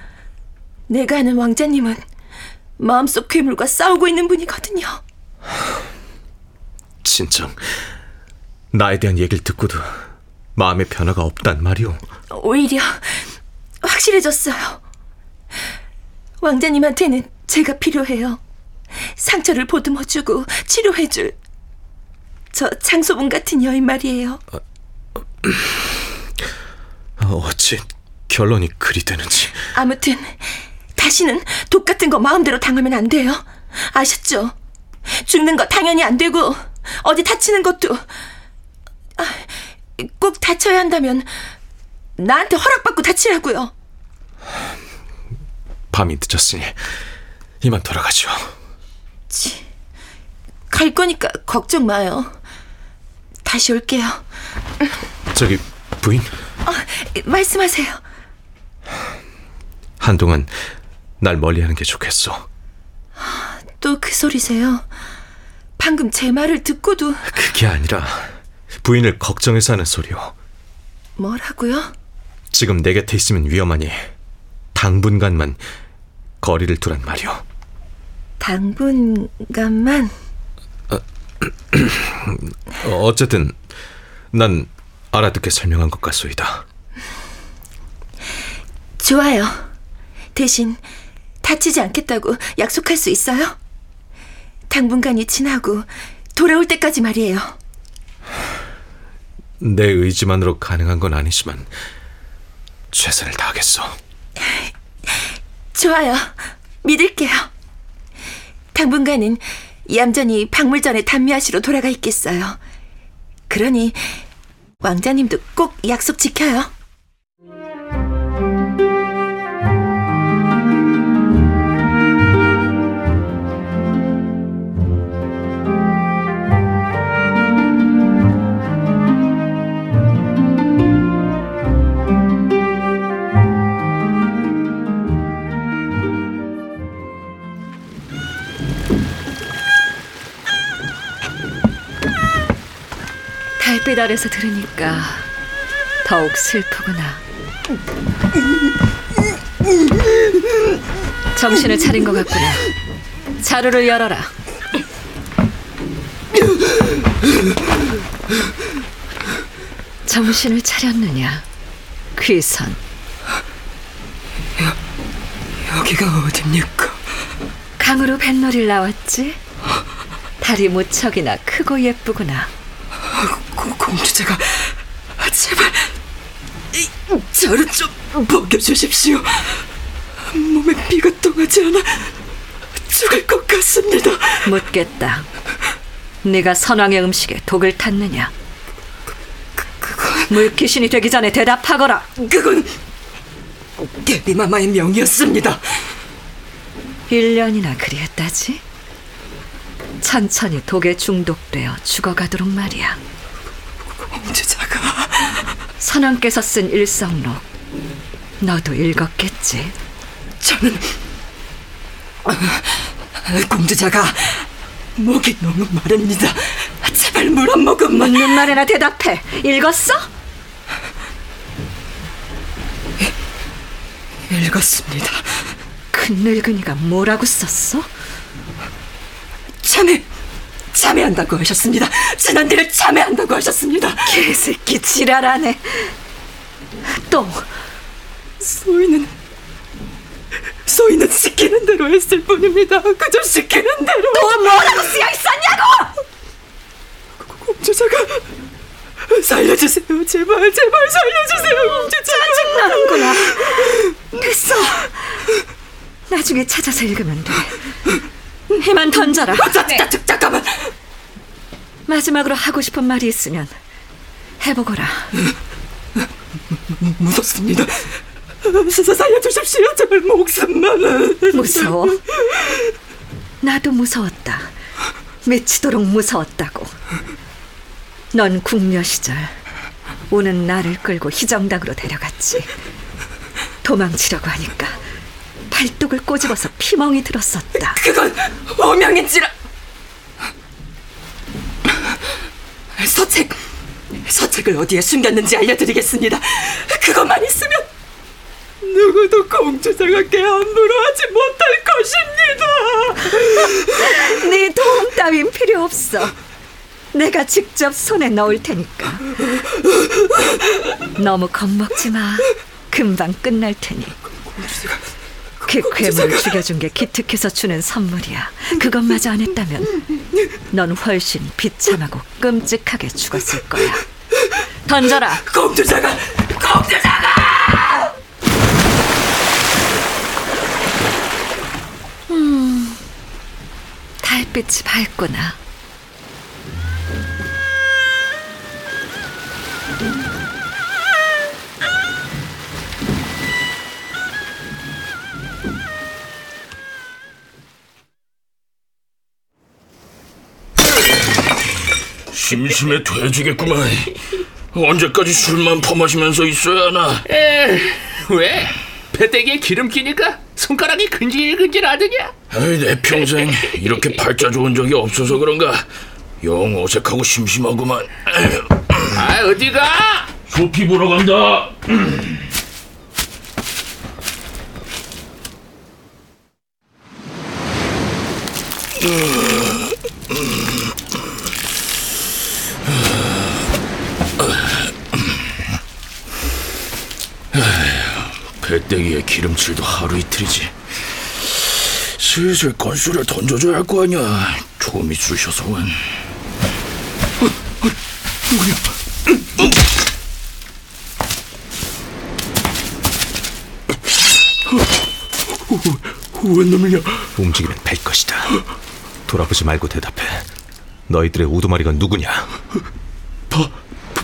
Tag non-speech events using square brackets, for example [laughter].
내가 아는 왕자님은 마음속 괴물과 싸우고 있는 분이거든요. 진정 나에 대한 얘기를 듣고도 마음의 변화가 없단 말이오. 오히려 확실해졌어요. 왕자님한테는 제가 필요해요. 상처를 보듬어주고 치료해줄 저 장소분 같은 여인 말이에요. 어, 어찌 결론이 그리 되는지 아무튼 다시는 독 같은 거 마음대로 당하면 안 돼요. 아셨죠? 죽는 거 당연히 안 되고 어디 다치는 것도 아, 꼭 다쳐야 한다면 나한테 허락받고 다치라고요. 밤이 늦었으니 이만 돌아가죠. 갈 거니까 걱정 마요. 다시 올게요. 저기 부인 말씀하세요. 한동안 날 멀리하는 게 좋겠어. 또 그 소리세요? 방금 제 말을 듣고도 그게 아니라 부인을 걱정해서 하는 소리요. 뭐라고요? 지금 내 곁에 있으면 위험하니 당분간만 거리를 두란 말이오. 당분간만 어, [clears throat] 어쨌든 난 알아듣게 설명한 것 같소이다. 좋아요. 대신 다치지 않겠다고 약속할 수 있어요? 당분간이 지나고 돌아올 때까지 말이에요. 내 의지만으로 가능한 건 아니지만 최선을 다하겠어. 좋아요. 믿을게요. 당분간은 얌전히 박물전에 단미하시로 돌아가 있겠어요. 그러니 왕자님도 꼭 약속 지켜요. 아래서 들으니까 더욱 슬프구나. 정신을 차린 것 같구나. 자루를 열어라. 정신을 차렸느냐, 귀선. 여기가 어딥니까? 강으로 뱃놀이를 나왔지? 다리 무척이나 크고 예쁘구나. 고, 공주제가 제발 이, 저를 좀 먹여주십시오. 몸에 피가 통하지 않아 죽을 것 같습니다. 묻겠다. 네가 선왕의 음식에 독을 탔느냐? 물귀신이 되기 전에 대답하거라. 그건 데비마마의 명이었습니다. 1년이나 그리했다지? 천천히 독에 중독되어 죽어가도록 말이야. 공주자가 선왕께서 쓴 일성록 너도 읽었겠지? 저는 공주자가 목이 너무 마릅니다. 제발 물 한 모금만 묻는 말에나 대답해. 읽었어? 읽었습니다. 큰 늙은이가 뭐라고 썼어? 참회 참회한다고 하셨습니다. 지난대를 참회한다고 하셨습니다. 개새끼 지랄하네. 또 소희는 소희는 시키는 대로 했을 뿐입니다. 그저 시키는 대로. 또 뭐라고 쓰여 있었냐고! 공주자가 살려주세요. 제발 제발 살려주세요. 공주자가. 나는구나. 됐어. 나중에 찾아서 읽으면 돼. 해만 던져라. 자, 자, 자, 잠깐만. [laughs] 마지막으로 하고 싶은 말이 있으면 해보거라. [laughs] 무섭습니다. 사- 살려주십시오. 제발 목숨만은. 무서워. 나도 무서웠다. 미치도록 무서웠다고. 넌 궁녀 시절 오는 나를 끌고 희정당으로 데려갔지. 도망치려고 하니까 발독을 꼬집어서 피멍이 들었었다. 그건 오명인지라. 서책, 서 책을 어디에 숨겼는지 알려드리겠습니다. 그것만 있으면 누구도 공주장하게 함부로 하지 못할 것입니다. 네 도움 따윈 필요 없어. 내가 직접 손에 넣을 테니까. 너무 겁먹지 마. 금방 끝날 테니. 그 괴물을 죽여준 게 기특해서 주는 선물이야. 그것마저 안 했다면 넌 훨씬 비참하고 끔찍하게 죽었을 거야. 던져라. 공주자가! 공주자가! 음, 달빛이 밝구나. 심심해 돼지겠구만. 언제까지 술만 퍼마시면서 있어야 하나? 왜? 배때기에 기름 끼니까 손가락이 근질근질 하더냐? 아이, 내 평생 이렇게 팔자 좋은 적이 없어서 그런가? 영 어색하고 심심하구만. 아 어디가? 소피 보러 간다. 배때기에 기름칠도 하루 이틀이지. 슬슬 건수를 던져줘야 할 거 아니야. 좀 있으셔서만. 웬 놈이냐? 움직이면 뵐 것이다. 돌아보지 말고 대답해. 너희들의 우두머리가 누구냐?